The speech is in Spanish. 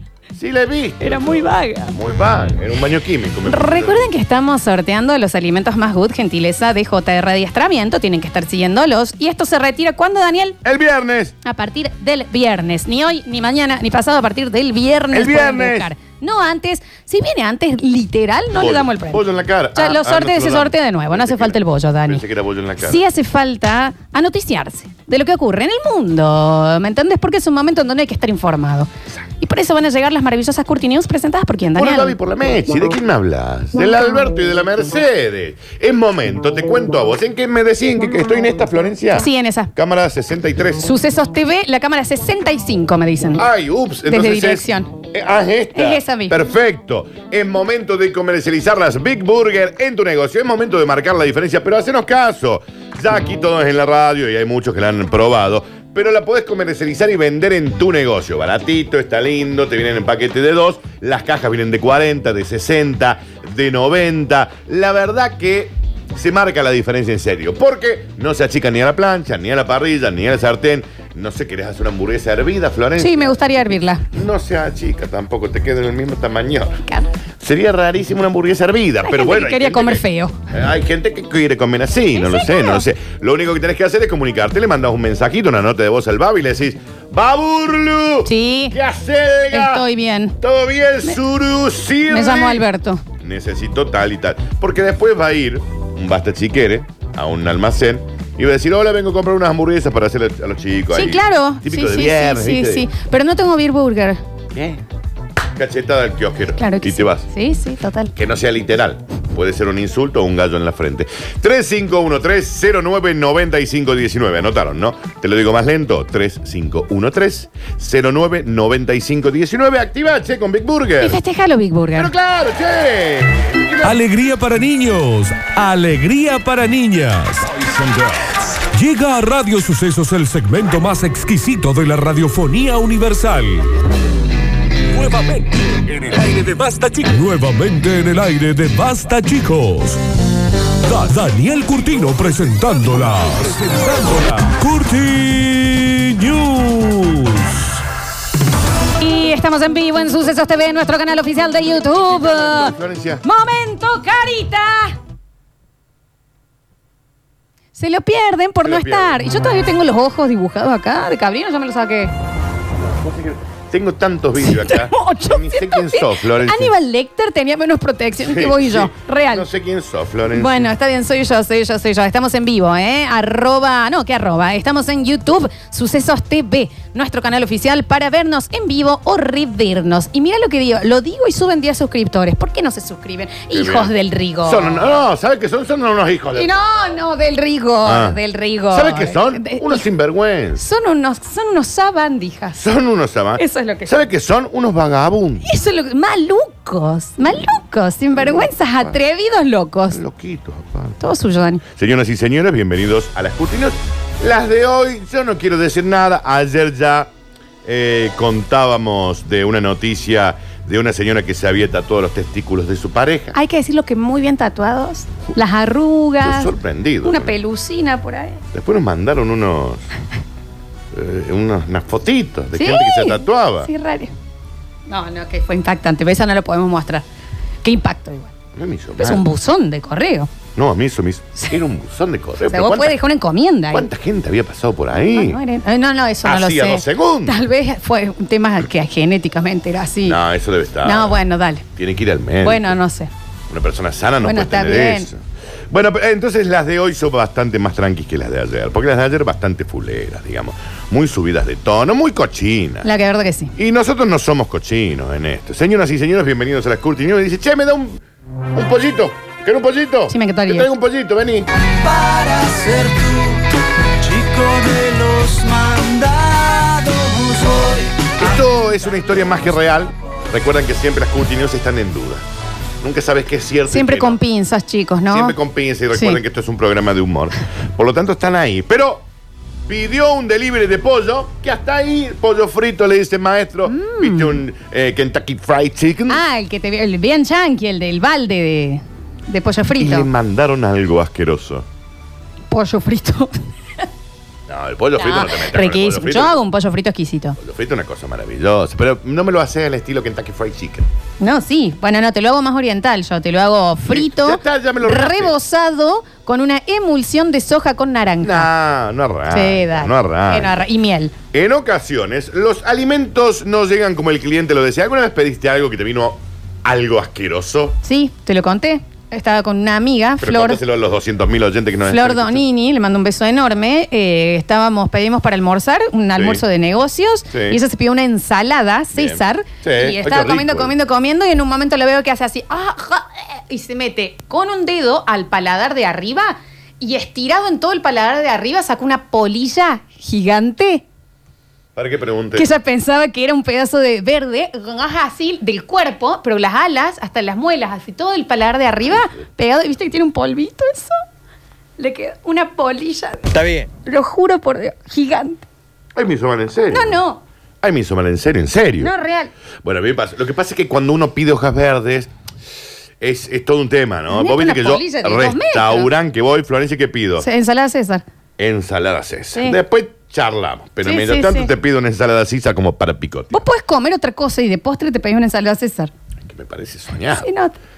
Sí, la vi. Era muy vaga. Muy mal. Era un baño químico. me parece. Recuerden que estamos sorteando los alimentos más good, gentileza de JR Adiestramiento. Tienen que estar siguiéndolos. Y esto se retira cuando, Daniel? El viernes. A partir del viernes. Ni hoy, ni mañana, ni pasado, a partir del viernes. El pueden viernes. buscar. No antes. Si viene antes, literal, no le Bollo. damos el premio. Bollo en la cara. Ya, Ah, lo ah, sortea, no se se lo damos. sortea de nuevo. No hace Pensé que falta era- el bollo, Dani. pensé que era bollo en la cara. Sí hace falta anoticiarse de lo que ocurre en el mundo. ¿Me entendés? Porque es un momento en donde hay que estar informado. Y por eso van a llegar las maravillosas Curti News presentadas por quién, Por Daniel. el David, por la Mechi, ¿de quién me hablas? Del Alberto y de la Mercedes. Es momento, te cuento a vos. ¿En qué me decían que, que estoy en esta, Florencia? Sí, en esa. Cámara 63. Sucesos TV, la cámara 65, me dicen. Ay, ups. Desde entonces es- dirección. eh, ah, es esta. Es esa misma. Perfecto. Es momento de comercializar las Big Burger en tu negocio. Es momento de marcar la diferencia, pero hacenos caso. Ya aquí todo es en la radio y hay muchos que la han probado. Pero la podés comercializar y vender en tu negocio. Baratito, está lindo, te vienen en paquete de dos. Las cajas vienen de 40, de 60, de 90. La verdad que se marca la diferencia en serio. Porque no se achica ni a la plancha, ni a la parrilla, ni al sartén. No sé, ¿querés hacer una hamburguesa hervida, Florencia? Sí, me gustaría hervirla. No se achica tampoco, te queda en el mismo tamaño. Claro. Sería rarísimo una hamburguesa hervida, Hay pero gente bueno. que hay quería gente comer que- feo. Eh, Hay gente que quiere comer así, no lo sé, no lo sé. Lo único que tenés que hacer es comunicarte, le mandas un mensajito, una nota de voz al Babi y le decís, ¡Baburlu! Sí. ¿Qué haces, Estoy bien. ¿Todo bien, Suru? Sirri?" Me llamo Alberto. necesito tal y tal. Porque después va a ir un basta chiquere a un almacén y va a decir, hola, vengo a comprar unas hamburguesas para hacer a los chicos. Sí, ahí. claro. Sí, Típico sí, de viernes, sí, sí, ¿viste? sí. Pero no tengo beer burger. Cachetada al kiosquero. Claro que y sí. te vas. Sí, sí, total. Que no sea literal. Puede ser un insulto o un gallo en la frente. 3513-099519. Anotaron, ¿no? Te lo digo más lento. 3513-099519. Activa, che, con Big Y Burger. festejalo, Big Burger. Pero claro, che. Alegría para niños, alegría para niñas. Llega a Radio Sucesos el segmento más exquisito de la radiofonía universal. Nuevamente en el aire de Basta Chicos. Nuevamente en el aire de Basta Chicos. Da- Daniel Curtino presentándola. Presentándola. Curti News. Y estamos en vivo en Sucesos TV, nuestro canal oficial de YouTube. Florencia. ¡Momento, carita! Se lo pierden por Se no lo pierden. estar. Y yo todavía tengo los ojos dibujados acá de cabrino, ya me los saqué. Tengo tantos vídeos acá. Ni sé quién sos, Florencia. Aníbal Lecter tenía menos protección que Sí, vos y sí. yo. Real. No sé quién sos, Florencia. Bueno, está bien, soy yo, soy yo, soy yo. Estamos en vivo, ¿eh? Arroba, no, ¿qué arroba? Estamos en YouTube, Sucesos TV, nuestro canal oficial para vernos en vivo o revernos. Y mira lo que digo, lo digo y suben 10 suscriptores. ¿Por qué no se suscriben? Qué Hijos bien. del rigor. Son, no, ¿sabes qué son? Son unos hijos de. Y no, no, del rigor, Ah. del rigor. ¿Sabes qué son? De- Unos sinvergüenza. Son unos, son unos sabandijas. Son unos ama- Eso es lo que ¿Sabes qué son? Unos vagabundos. Eso es lo que- malucos, malucos, sinvergüenzas, atrevidos locos. Loquitos, aparte. Todo suyo, Dani. Señoras y señores, bienvenidos a las Curtinos. Las de hoy, yo no quiero decir nada. Ayer ya eh, contábamos de una noticia de una señora que se había tatuado los testículos de su pareja. Hay que decirlo que muy bien tatuados. Las arrugas. Estoy sorprendido. Una pelucina por ahí. Después nos mandaron unos, eh, unos- unas fotitos de Sí. gente que se tatuaba. Sí, raro. No, no, que fue impactante. Pero eso no lo podemos mostrar. Qué impacto igual. No me hizo Es mal. un buzón de correo. No, a mí eso me hizo. Era un buzón de correo. O sea, pero vos ¿cuánta- puedes dejar una encomienda ahí. ¿Cuánta gente había pasado por No, ahí? no, era- eh, no, no, eso no lo sé. Hacía dos segundos. Tal vez fue un tema que genéticamente era así. No, eso debe estar. No, bueno, dale. Tiene que ir al médico. Bueno, no sé. Una persona sana no Bueno, puede está tener bien. eso. Bueno, pero, eh, entonces las de hoy son bastante más tranquis que las de ayer. Porque las de ayer bastante fuleras, digamos. Muy subidas de tono, muy cochinas. La que verdad que sí. Y nosotros no somos cochinos en esto. Señoras y señores, bienvenidos a las Curti News. Y Dice, che, me da un, un pollito. ¿Querés un pollito? Sí, me Te encantaría. traigo un pollito, vení. para ser tú, chico de los mandados hoy. Esto es una historia más que real. Recuerdan que siempre las Curti News están en duda. Nunca sabes qué es cierto. y Siempre qué no. con pinzas, chicos, ¿no? Siempre con pinza y recuerden Sí. que esto es un programa de humor. Por lo tanto, están ahí. Pero pidió un delivery de pollo, que hasta ahí, pollo frito, le dice maestro. Viste un eh, Kentucky Fried Chicken. Mm. Ah, el que te el bien yankee, el del balde de, de pollo y frito. le mandaron algo asqueroso. Pollo frito. No, el pollo frito no No, te metas con el pollo riquísimo. frito. Yo hago un pollo frito exquisito. Pollo frito es una cosa maravillosa, pero no me lo haces al estilo Kentucky Fried Chicken. No, sí. Bueno, no, te lo hago más oriental yo. Te lo hago frito, Ya está, ya me lo arrancaste. rebozado con una emulsión de soja con naranja. No, no arranca. Sí, dale. No arranca. Eh, no arran- Y miel. En ocasiones, los alimentos no llegan como el cliente lo desea. ¿Alguna vez pediste algo que te vino algo asqueroso? Sí, te lo conté. Estaba con una amiga, Pero Flor. contáselo a los 200.000 oyentes que nos Flor están escuchando. Donini, le mando un beso enorme. Eh, estábamos, pedimos para almorzar, un almuerzo de negocios. Sí. Y ella se pidió una ensalada, César. Y Sí. Ay, estaba qué comiendo, rico. comiendo, comiendo. Y en un momento le veo que hace así. ah, ja, eh, y se mete con un dedo al paladar de arriba. Y estirado en todo el paladar de arriba, sacó una polilla gigante. ¿Para qué pregunte? Que ella pensaba que era un pedazo de verde, ganas así del cuerpo, pero las alas, hasta las muelas, así todo el paladar de arriba, pegado. ¿Viste que tiene un polvito eso? Le queda una polilla, Está bien. lo juro por Dios, gigante. Ay, me hizo mal en serio. No, no, Ay, me hizo mal en serio, en serio. no real. Bueno, a mí me pasa. Lo que pasa es que cuando uno pide hojas verdes, es, es todo un tema, ¿no? Mete Vos viste una que yo polilla de dos restauran que voy, Florencia, que pido? Se- Ensalada César. Ensalada César. Sí. Después charlamos, pero Sí, mientras sí, tanto sí. te pido una ensalada César como para picote. Vos podés comer otra cosa y de postre te pedís una ensalada César. Que me parece soñado. Sí, no.